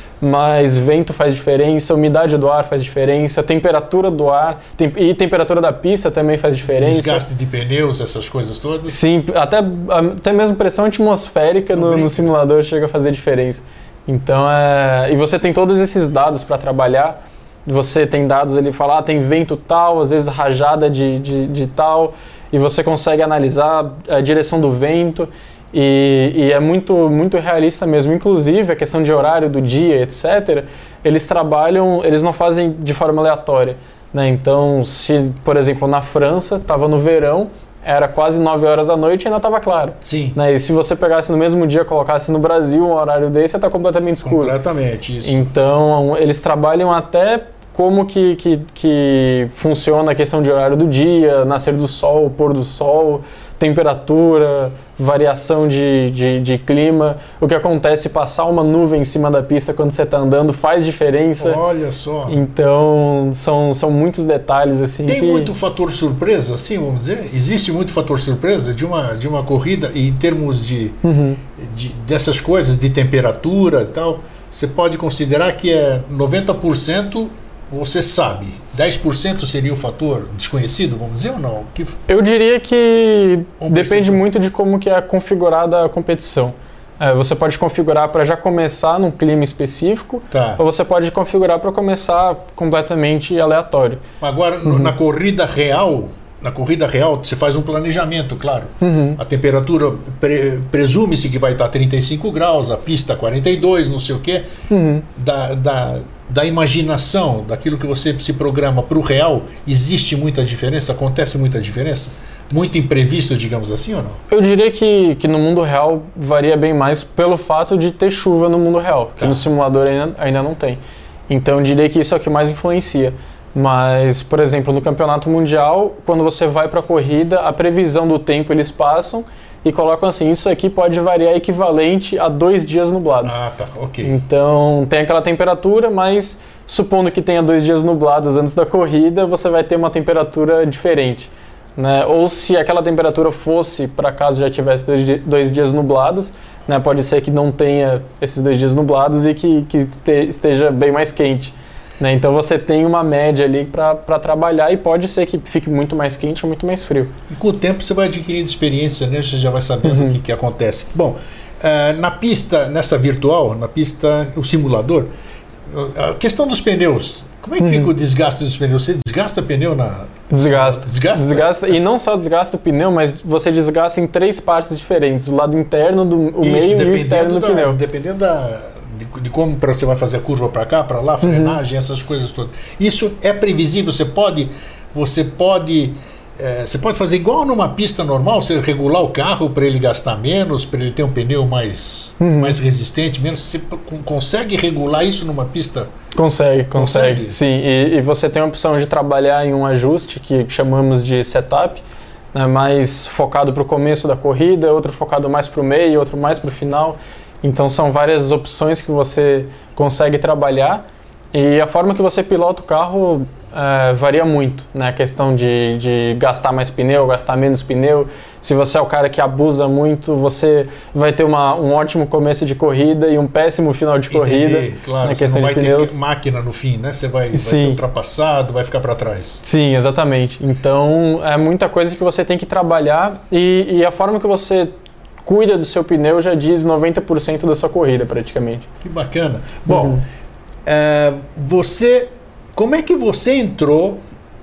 mas vento faz diferença, umidade do ar faz diferença, temperatura do ar tem, e temperatura da pista também faz diferença. Desgaste de pneus, essas coisas todas? Sim, até, até mesmo pressão atmosférica no, no, simulador chega a fazer diferença. Então, é, e você tem todos esses dados para trabalhar. Você tem dados ali, falar, ah, tem vento tal, às vezes rajada de, de, de tal, e você consegue analisar a direção do vento. E, e, é muito, muito realista mesmo. Inclusive, a questão de horário do dia, etc., eles trabalham, eles não fazem de forma aleatória. Né? Então, se, por exemplo, na França, estava no verão, era quase 9 horas da noite e ainda estava claro. Sim. Né? E se você pegasse no mesmo dia colocasse no Brasil um horário desse, está completamente escuro. Completamente, isso. Então, eles trabalham até como que, que, que funciona a questão de horário do dia, nascer do sol, pôr do sol, temperatura, variação de, de, de, clima. O que acontece passar uma nuvem em cima da pista quando você está andando faz diferença. Olha só. Então são, são muitos detalhes assim. Tem que... muito fator surpresa, assim, vamos dizer. Existe muito fator surpresa de uma, de uma corrida em termos de, uhum. de dessas coisas de temperatura e tal. Você pode considerar que é 90% você sabe 10% seria o fator desconhecido, vamos dizer ou não? Que... Eu diria que depende muito de como que é configurada a competição. É, você pode configurar para já começar num clima específico, tá. ou você pode configurar para começar completamente aleatório. Agora, uhum. na corrida real, na corrida real, você faz um planejamento, claro. Uhum. A temperatura pre, presume-se que vai estar 35 graus, a pista 42, não sei o quê. Uhum. Da, da, da imaginação, daquilo que você se programa para o real, existe muita diferença? Acontece muita diferença? Muito imprevisto, digamos assim, ou não? Eu diria que, que no mundo real varia bem mais pelo fato de ter chuva no mundo real, que tá. no simulador ainda, ainda não tem. Então eu diria que isso é o que mais influencia. Mas, por exemplo, no campeonato mundial, quando você vai para a corrida, a previsão do tempo eles passam e colocam assim: isso aqui pode variar equivalente a dois dias nublados. Ah, tá, ok. Então tem aquela temperatura, mas supondo que tenha dois dias nublados antes da corrida, você vai ter uma temperatura diferente. Né? Ou se aquela temperatura fosse, para caso já tivesse dois, dois dias nublados, né? pode ser que não tenha esses dois dias nublados e que, que te, esteja bem mais quente. Né? Então você tem uma média ali para trabalhar e pode ser que fique muito mais quente ou muito mais frio. E com o tempo você vai adquirindo experiência, né? Você já vai sabendo uhum. o que, que acontece. Bom, uh, na pista, nessa virtual, na pista, o simulador, a questão dos pneus. Como é que uhum. fica o desgaste dos pneus? Você desgasta pneu na. Desgasta. Desgasta? Desgasta. E não só desgasta o pneu, mas você desgasta em três partes diferentes: o lado interno, do, o Isso, meio e o externo da, do pneu. Dependendo da, de, de como você vai fazer a curva para cá, para lá, uhum. frenagem, uhum. essas coisas todas. Isso é previsível, você pode, você pode, é, você pode fazer igual numa pista normal, você regular o carro para ele gastar menos, para ele ter um pneu mais, uhum. mais resistente, menos. Você consegue regular isso numa pista? Consegue, consegue. consegue? Sim, e, e você tem a opção de trabalhar em um ajuste que chamamos de setup. Né, mais focado para o começo da corrida, outro focado mais para o meio, outro mais para o final. Então são várias opções que você consegue trabalhar e a forma que você pilota o carro é, varia muito, né? A questão de, de gastar mais pneu, gastar menos pneu. Se você é o cara que abusa muito, você vai ter uma, um ótimo começo de corrida e um péssimo final de corrida. Entendi, claro, na questão você não vai de pneus. ter máquina no fim, né? Você vai, vai ser ultrapassado, vai ficar para trás. Sim, exatamente. Então é muita coisa que você tem que trabalhar e, e a forma que você cuida do seu pneu já diz 90% da sua corrida praticamente. Que bacana. Bom, uhum. é, você, como é que você entrou